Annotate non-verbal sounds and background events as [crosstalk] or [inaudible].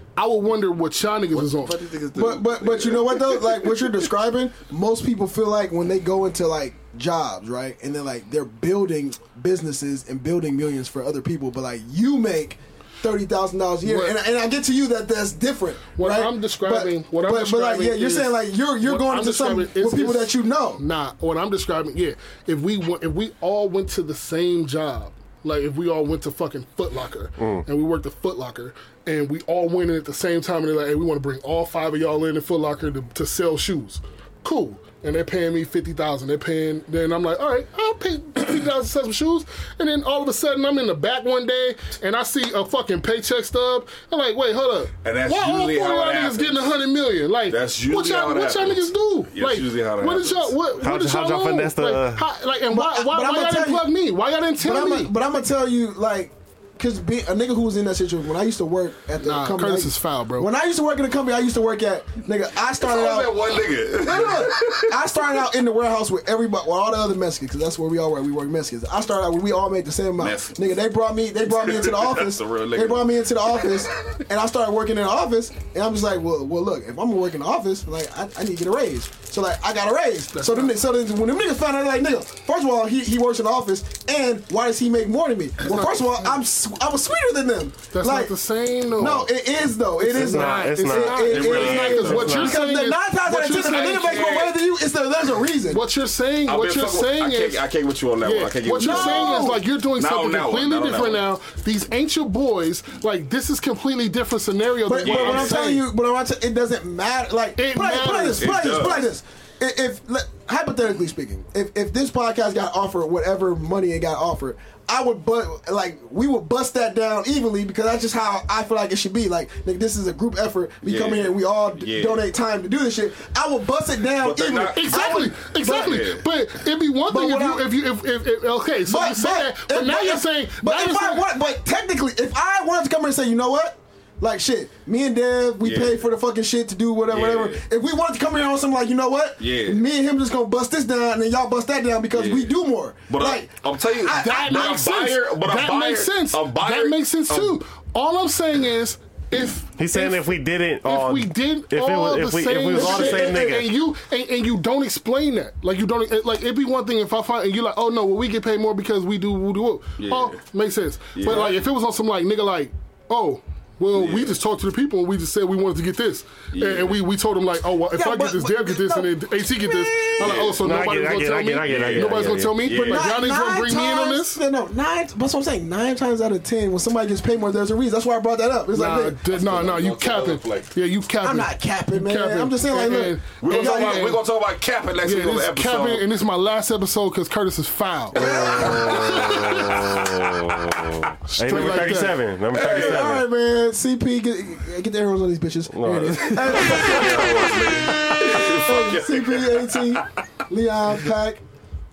I would wonder what y'all niggas was on. What these niggas do? But but but you know what though? Like what you're describing, most people feel like when they go into like jobs, right? And they're like they're building businesses and building millions for other people, but like you make thirty thousand dollars a year, What- and, and I get to you that that's different. What right? I'm describing- but, what I'm but, but like describing yeah, you're is- saying like you're you're what going I'm into something describing is- with people is- that you know. Nah, what I'm describing, yeah. If we went, if we all went to the same job, like if we all went to fucking Foot Locker Mm. and we worked at Foot Locker and we all went in at the same time and they're like, hey, we want to bring all five of y'all in at Foot Locker to, to sell shoes. Cool. And they're paying me fifty thousand. They're paying. Then I'm like, all right, I'll pay fifty thousand to sell some shoes. And then all of a sudden, I'm in the back one day and I see a fucking paycheck stub. I'm like, wait, hold up. And that's Why all usually four of how y'all it niggas happens. getting a hundred million? Like, That's what usually y'all, how it what y'all happens. niggas do? That's like, usually how it what did happens. y'all? What, How'd what did you- how'd y'all y'all own? finesse the, uh, Like, how, like, and why, But- why, but I'ma why y'all tell didn't you- plug me? Why y'all didn't But tell I'm me? but I'm gonna tell you like. Cause be, a nigga who was in that situation when I used to work at the Nah, company, Curtis I- is foul, bro. When I used to work at the company I used to work at, nigga, I started How's out. that [laughs] one No, nigga? no. I started out in the warehouse with everybody, with all the other Mexicans, because that's where we all were. We work Mexicans. I started out where we all made the same amount. Mexicans. Nigga, they brought me, they brought me [laughs] into the That's office. a real nigga. They brought me into the office, and I started working in the office. And I'm just like, well, well, look, if I'm gonna work in the office, like I, I need to get a raise. So like, I got a raise. so them, niggas- so then when them niggas found out, like, nigga, first of all, he, he works in the office, and why does he make more than me? Well, first of all, I'm s- I was sweeter than them. That's like, not the same, though. No, it is though. It is It's not. It's It- not. it- It it really is. not, 'cause what you're Because saying the is- nine times out what of ten, you're if a nigga saying makes more is- money than you, it's there, there's a reason. What you're saying, I've what been you're fucking with- saying I can't, is, I can't get you on that one. I yeah, can't get what you you're on that one. saying is like you're doing Not on something that one, completely not on that different one. now. These ancient boys, like this is completely different scenario. But, than but what what I'm telling saying. you, but I'm telling it doesn't matter. Like, It put like, put like matters. this, put like It this, does. put like this. I- If, le- hypothetically speaking, if if this podcast got offered whatever money it got offered, I would but like we would bust that down evenly because that's just how I feel like it should be. Like, nigga, this is a group effort. We Yeah. come in and we all d Yeah. donate time to do this shit. I will bust it down But they're evenly. not- Exactly, exactly. Yeah. But, it'd be one But thing if what you, I- if you, if, if, if okay, so you But, say but, that, but if- now but you're if- saying, but now if you're I saying- want, but technically, if I wanted to come in and say, you know what, like shit, me and Dev, we Yeah. paid for the fucking shit to do whatever, Yeah. whatever. If we wanted to come in on something like, you know what, Yeah. me and him just gonna bust this down and then y'all bust that down because Yeah. we do more. But like, I, I'm telling you, I- that but a makes buyer, sense. But a that buyer, makes sense. A buyer, that makes sense a- too. All I'm saying is, if He's saying if, we didn't, all, if we did if all it was, the if we, same if we was all the shit, and, same nigga, and you and, and you don't explain that, like you don't it- like it'd be one thing if I find and you're like, oh no, well we get paid more because we do woo do woo. Yeah. Oh, makes sense. But like if it was on some like nigga like, oh. Well, we just talked to the people and we just said we wanted to get this, And- and, we we told them like, oh, well, if Yeah, I but- get this, but- Dev get this, no. and then AT get this. I'm like, oh, so No, I nobody's gonna get- I get- tell I me. get- I get- I get- Nobody's I gonna get- tell me. yeah. But Not- y'all niggas gonna bring me in on times- this. No, no, nine. That's what I'm saying. Nine times out of ten, when somebody gets paid more, there's a reason. That's why I brought that up. It's Nah, like, nigga, d- nah, nah, you Don't tell capping. us, like- Yeah, you capping. I'm not You capping, man. I'm just saying, like, look, And- We're gonna, and- talk yeah, about, and- we're gonna talk about capping next Yeah, week on the this episode. capping, and this is my last episode because Curtis is foul. Oh. hey, number like that. thirty-seven, number thirty-seven. all right, man. CP, get, get the arrows on these bitches. No. There it is. [laughs] Um, CP18, Leon Pack.